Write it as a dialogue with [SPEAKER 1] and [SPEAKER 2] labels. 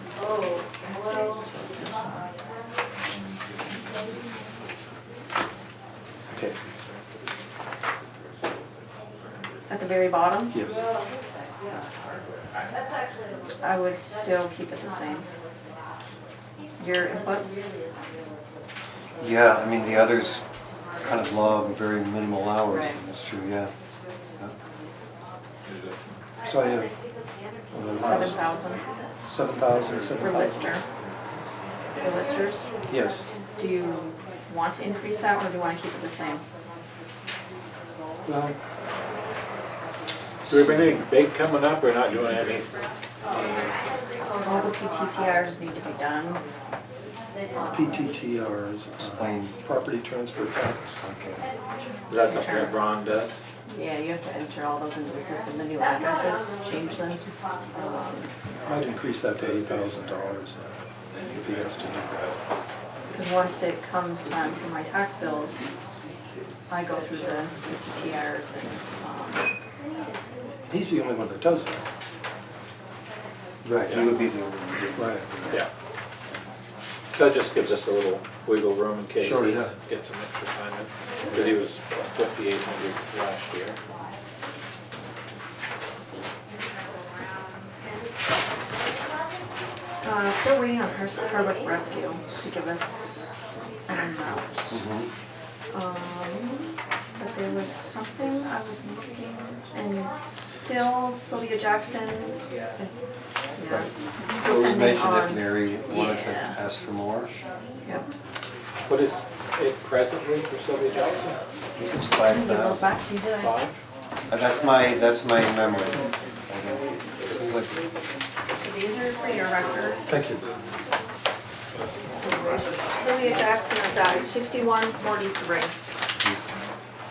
[SPEAKER 1] Oh, well,
[SPEAKER 2] Okay,
[SPEAKER 3] At the very bottom,
[SPEAKER 2] yes.
[SPEAKER 3] I would still keep it the same. Your inputs,
[SPEAKER 4] Yeah, I mean, the others kind of log very minimal hours,
[SPEAKER 3] Right.
[SPEAKER 4] that's true, yeah. Yeah.
[SPEAKER 2] So I have, well, the
[SPEAKER 3] seven
[SPEAKER 2] last,
[SPEAKER 3] thousand
[SPEAKER 2] seven thousand, seven
[SPEAKER 3] for
[SPEAKER 2] thousand.
[SPEAKER 3] Lister. For listers,
[SPEAKER 2] Yes,
[SPEAKER 3] do you want to increase that or do you wanna keep it the same?
[SPEAKER 2] well,
[SPEAKER 5] Do we have anything big coming up or not doing any?
[SPEAKER 3] All the PTTRs need to be done.
[SPEAKER 2] PTTR is uh,
[SPEAKER 4] Explain.
[SPEAKER 2] property transfer tax.
[SPEAKER 4] Okay.
[SPEAKER 5] That's something that Ron does.
[SPEAKER 3] Yeah, you have to enter all those into the system, the new addresses, change them. Um,
[SPEAKER 2] Might increase that to eight thousand dollars then, if he has to do that.
[SPEAKER 3] Because once it comes time for my tax bills, I go through the PTTRs and, um,
[SPEAKER 2] And he's the only one that does that.
[SPEAKER 4] Right, you would be the only one. doing it.
[SPEAKER 2] Right.
[SPEAKER 5] Yeah. That just gives us a little wiggle room in case
[SPEAKER 2] Sure,
[SPEAKER 5] he
[SPEAKER 2] yeah.
[SPEAKER 5] gets some extra time in. Because he was fifty-eight hundred last year.
[SPEAKER 3] uh, still waiting on Hers- Hardwick Rescue to give us an amount.
[SPEAKER 4] Mhm.
[SPEAKER 3] Um, but there was something I was looking, and still Sylvia Jackson. Yeah.
[SPEAKER 4] It
[SPEAKER 3] Still
[SPEAKER 4] was
[SPEAKER 3] pending
[SPEAKER 4] mentioned that
[SPEAKER 3] on,
[SPEAKER 4] Mary wanted to
[SPEAKER 3] Yeah.
[SPEAKER 4] ask for more.
[SPEAKER 3] yep,
[SPEAKER 5] What is it presently for Sylvia Johnson?
[SPEAKER 4] It's
[SPEAKER 3] I
[SPEAKER 4] five
[SPEAKER 3] can give those
[SPEAKER 4] thousand.
[SPEAKER 3] back to you, did I?
[SPEAKER 5] Five?
[SPEAKER 4] Uh, That's my, that's my memory. I don't- it's like-
[SPEAKER 3] So these are for your records.
[SPEAKER 4] Thank you.
[SPEAKER 3] Sylvia Jackson is at sixty-one forty-three.